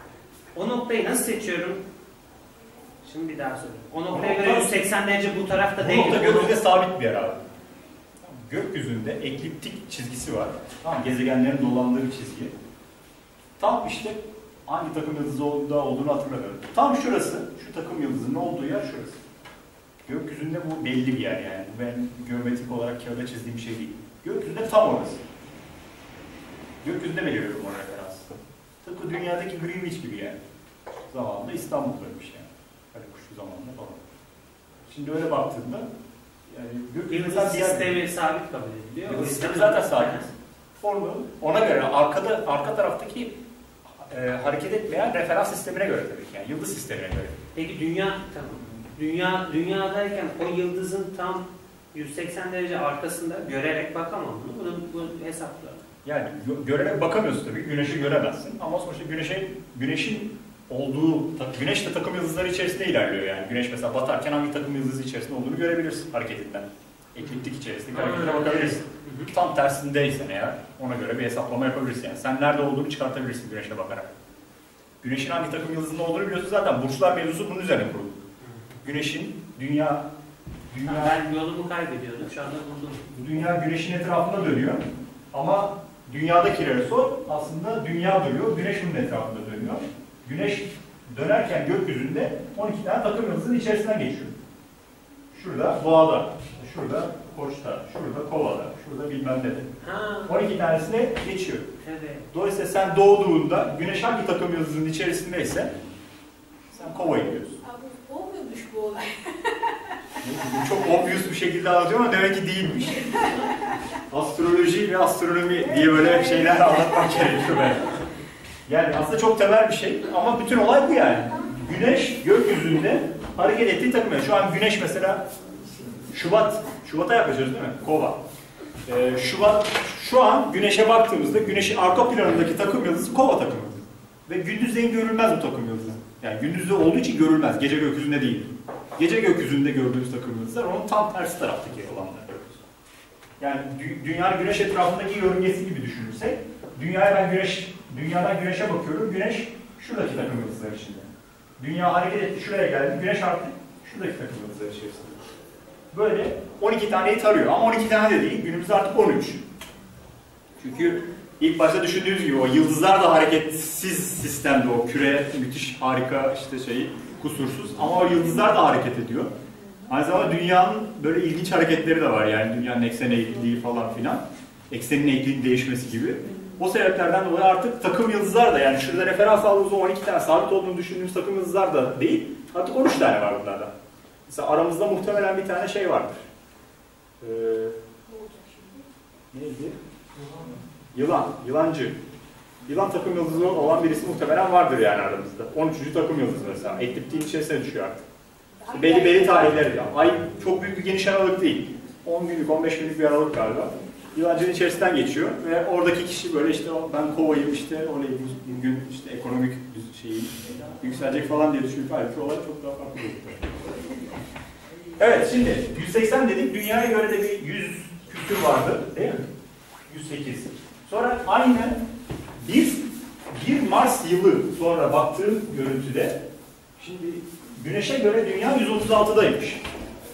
O noktayı nasıl seçiyorum? Şimdi bir daha söyleyeyim. O noktaya göre nokta- 180 derece bu tarafta Bu değil. nokta O gökyüzünde sabit bir yer abi. Gökyüzünde ekliptik çizgisi var. Tamam, gezegenlerin dolandığı bir çizgi. Tam işte hangi takım yıldızı olduğunda olduğunu hatırlamıyorum. Tam şurası, şu takım yıldızının olduğu yer şurası. Gökyüzünde bu belli bir yer yani. Ben geometrik olarak kağıda çizdiğim şey değil. Gökyüzünde tam orası. Gökyüzünde belirliyorum o referans. Tıpkı dünyadaki Greenwich gibi yani. Zamanında İstanbul'daymış yani. Hani kuşu zamanında falan. Şimdi öyle baktığında yani yer- sistemi sabit kabul ediliyor. Yıldız sistemi zaten sabit. Formu ona göre arkada arka taraftaki e, hareket etmeyen referans sistemine göre tabii ki. Yani yıldız sistemine göre. Peki dünya tamam. Dünya dünyadayken o yıldızın tam 180 derece arkasında görerek bakamam bunu. Bunu, bunu hesapla. Yani gö- görerek bakamıyorsun tabii. Güneşi göremezsin. Ama sonuçta güneşe, güneşin olduğu, güneş de takım yıldızları içerisinde ilerliyor yani. Güneş mesela batarken hangi takım yıldızı içerisinde olduğunu görebilirsin hareketinden. Ekliptik içerisindeki hareketine bakabilirsin. Tam tersindeysen eğer ona göre bir hesaplama yapabilirsin. Yani sen nerede olduğunu çıkartabilirsin güneşe bakarak. Güneşin hangi takım yıldızında olduğunu biliyorsun zaten. Burçlar mevzusu bunun üzerine kurulu. Güneşin, dünya, dünya, Ben yolumu kaybediyordum. Şu anda buldum. bu dünya güneşin etrafında dönüyor. Ama dünyadakilere sor, aslında dünya dönüyor, güneş bunun etrafında dönüyor. Güneş dönerken gökyüzünde 12 tane takım yıldızın içerisinden geçiyor. Şurada boğada, şurada koçta, şurada kovada, şurada bilmem ne de. Ha, 12 tanesine geçiyor. evet. Dolayısıyla sen doğduğunda güneş hangi takım yıldızının içerisindeyse sen kovayı diyorsun. Abi o muymuş bu olay? Bu çok obvious bir şekilde anlatıyorum ama demek ki değilmiş. Astroloji ve astronomi diye böyle şeyler anlatmak gerekiyor ben. Yani aslında çok temel bir şey ama bütün olay bu yani. Güneş gökyüzünde hareket ettiği takım. Şu an güneş mesela Şubat, Şubat'a yaklaşıyoruz değil mi? Kova. Ee, Şubat, şu an güneşe baktığımızda güneşin arka planındaki takım yıldızı kova takım yıldızı. Ve gündüzleyin görülmez bu takım yıldızı. Yani gündüzde olduğu için görülmez. Gece gökyüzünde değil. Gece gökyüzünde gördüğümüz takım yıldızlar onun tam tersi taraftaki olanlar. Yani dü- dünyanın güneş etrafındaki yörüngesi gibi düşünürsek, dünyaya ben güneş, dünyadan güneşe bakıyorum, güneş şuradaki takım yıldızlar içinde. Dünya hareket etti, şuraya geldi, güneş artık şuradaki takım yıldızlar içerisinde. Böyle 12 taneyi tarıyor ama 12 tane de değil, günümüzde artık 13. Çünkü ilk başta düşündüğünüz gibi o yıldızlar da hareketsiz sistemde o küre müthiş harika işte şey kusursuz ama o yıldızlar da hareket ediyor. Aynı zamanda dünyanın böyle ilginç hareketleri de var yani dünyanın eksen eğikliği falan filan. Eksenin eğikliğinin değişmesi gibi. O sebeplerden dolayı artık takım yıldızlar da yani şurada referans aldığımız o 12 tane sabit olduğunu düşündüğümüz takım yıldızlar da değil. Artık 13 tane var bunlarda. Mesela aramızda muhtemelen bir tane şey vardır. Ee, neydi? Yılan, yılancı. Yılan takım yıldızı olan birisi muhtemelen vardır yani aramızda. 13. takım yıldızı mesela. Ekliptiğin içerisine düşüyor artık. İşte belli belli tarihleri. Ay çok büyük bir geniş aralık değil. 10 günlük, 15 günlük bir aralık galiba. Yılancının içerisinden geçiyor ve oradaki kişi böyle işte ben kovayım işte oley bugün işte ekonomik şeyi yükselecek falan diye düşünüyor. Halbuki olay çok daha farklı. Evet şimdi 180 dedik. Dünyaya göre de bir 100 kültür vardı değil mi? 108. Sonra aynı biz bir Mars yılı sonra baktığım görüntüde şimdi Güneş'e göre Dünya 136'daymış.